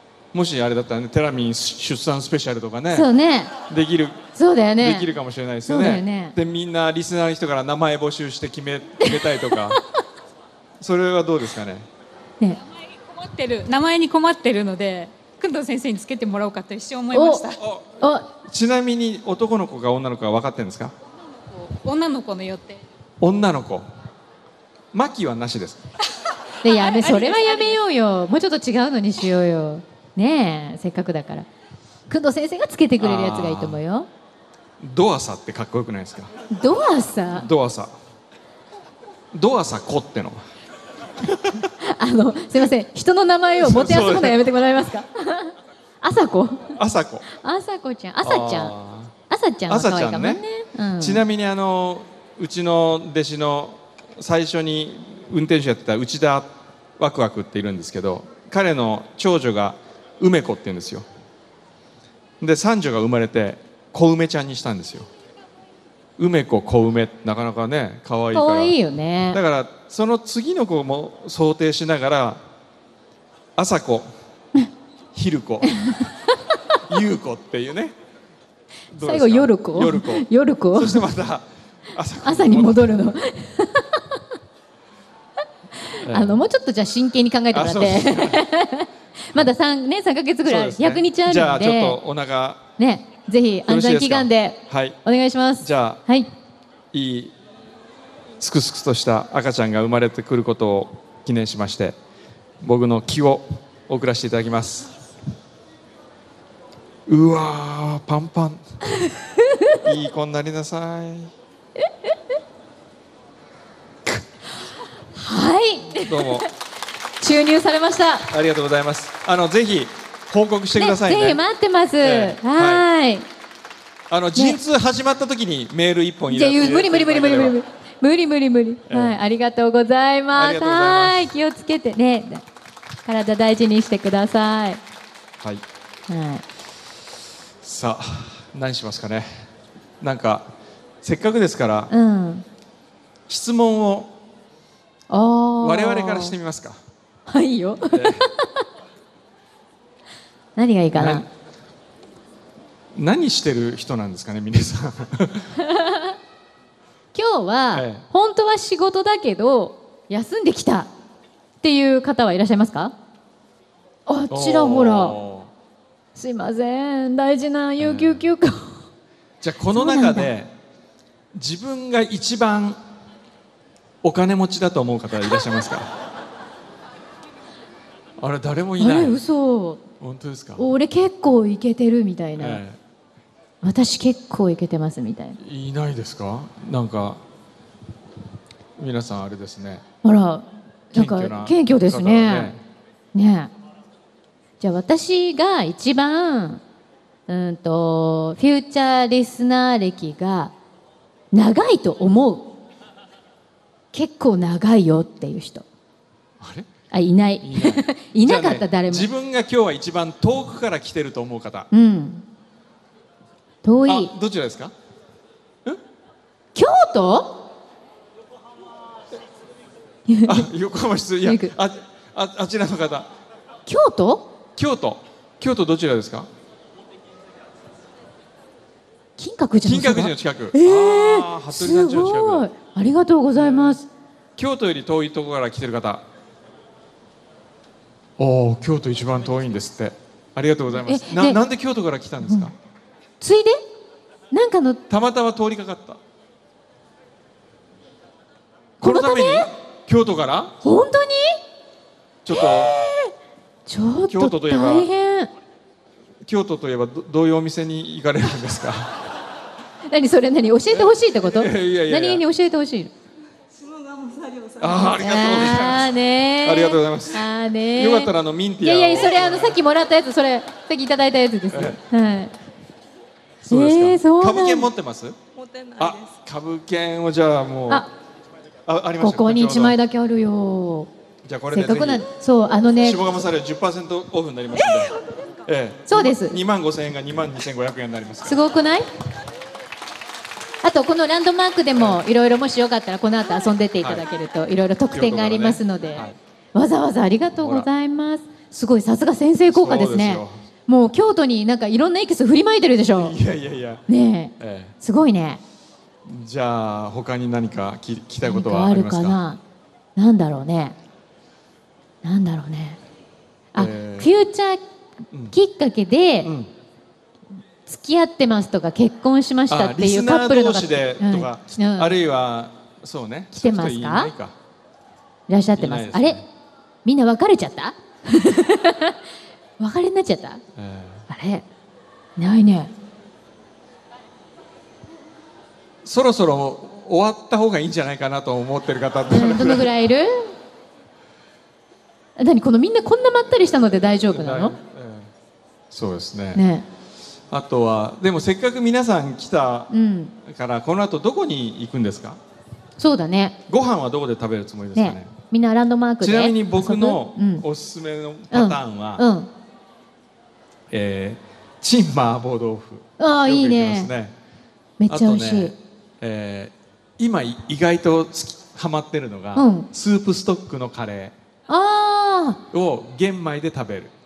もしあれだったらねテラミン出産スペシャルとかねそうねできるそうだよねできるかもしれないですよそうだねよねでみんなリスナーの人から名前募集して決 め決めたいとかそれはどうですかねね困ってる名前に困ってるので、くんど先生につけてもらおうかと一瞬思いました。おちなみに男の子か女の子か分かってるんですか女の子の予定。女の子マキはなしですでやめそれはやめようよもうちょっと違うのにしようよねえせっかくだから工藤先生がつけてくれるやつがいいと思うよドアサってかっこよくないですかドアさドアサドアサ子ってのあのすいません人の名前をもてあそぶのやめてもらえますか あさこ朝子あさこちゃんあさちゃんああさちゃんは可愛いかもあねさちうーん、ちなみにあのうちの弟子の最初に運転手やってた内田ワクワクっているんですけど彼の長女が梅子って言うんですよで三女が生まれて子梅ちゃんにしたんですよ梅子子梅なかなかね可愛いから可愛いよねだからその次の子も想定しながら朝子昼 子夕子っていうねどうで最すか後夜子夜子夜子そしてまた朝子朝に戻る るのあのもうちょっとじゃあ真剣に考えてもらっあそうですて まだ三ね三ヶ月ぐらい100日あじるゃのあちょっでとお腹ねぜひよろ安しい産ですか祈願ではいお願いしますじゃあはいいいすくすくとした赤ちゃんが生まれてくることを記念しまして僕の気を送らせていただきますうわーパン パンいい子になりなさいはいどうも注入されました。ありがとうございます。あのぜひ報告してくださいぜね。ひ待ってます。ええはーい。あの G2 始まった時にメール一本いじらゃっあしゃる無理無理無理無理無理無理無理無理無理、ええはいありがとうございますありがとうございますはい気をつけてね体大事にしてくださいはい。はいさあ何しますかね。なんかせっかくですからうん質問をああ我々からしてみますか。はいよ、何がいいかな何何してる人なんですかね皆 さん。今日は、ええ本当は仕事だけど休んできたっていう方はいらっしゃいますかあちらほらおーすいません大事な有給休暇を、じゃあこの中で自分が一番お金持ちだと思う方いらっしゃいますか あれ誰もいあなれい嘘本当ですか、俺結構いけてるみたいな、え私結構いけてますみたいなえいないですかなんか皆さんあれですねあらなん謙虚なか謙虚ですねねえじゃあ私が一番うんとフューチャーリスナー歴が長いと思う結構長いよっていう人あれあいない いないなかっじゃあたね誰も、自分が今日は一番遠くから来てると思う方うん遠いあどちらですか京都 あ横浜市いやよくあああちらの方京都京都京都どちらですか金閣寺金のそば閣寺の近く、ええあー服部す団地の近くごいありがとうございます京都より遠いところから来てる方おお京都一番遠いんですってありがとうございますえなでなんで京都から来たんですか、ついでなんかのたまたま通りかかったこのために京都から本当にちょっとちょ京っ都とといえば大変京都といえばどどういうお店に行かれるんですか 何それ何教えてほしいってこといやいやいやいや何気に教えてほしいあーありがとうございますあーねーありがとうございますあーねーよかったらあのミンテいィアやをいやそれあのさっきもらったやつそれさっきいただいたやつですえはいそうですか、えーそうなん株券持ってますモテないであ株券をじゃあもうああありまこしたこにちょ一うど枚だけあるよじゃあこれせでっかくなんぜひそうあのね下鴨サレ10%オフになりますので、ええそうです2万5000円が2万2500円になりますかすごくないあとこのランドマークでもいろいろもしよかったらこの後遊んでっていただけるといろいろ特典がありますのとで、いうことがねわざわざありがとうございますすごいさすが先生効果ですねそうですよもう京都になんかいろんなエキス振りまいてるでしょらいやいやいや、ねええすごいねえ、じゃあ他に何か聞きたいこ何とはかあありるますかかななんだろうねなんだろうねあ、えーフューチャーきっかけで、ん付き合ってますとか結婚しましたあってリいスうカナッープルの同方士でとか、うんうんあるいはそうね来てますかそういう人いないかいらっしゃってます。いなあいでれすねみんな別れちゃった 別れになっちゃったええあれないね。そろそろ終わった方がいいんじゃないかなと思ってる方どうんれどくらのいぐらい いる何このみんなこんなまったりしたので大丈夫なのええそうですねねあとはでもせっかく皆さん来たうん。から、この後どこに行くんですかそうだね。ご飯はどこで食べるつもりですかねねみんなランドマークでちなみに僕の遊ぶうんおすすめのパターンは、うん。えー、チン麻婆豆腐ああ、よくいい行きますね。めっあちゃと美味しいね。、えー、今い意外とつきハマってるのが、うんスープストックのカレあーを玄米で食べる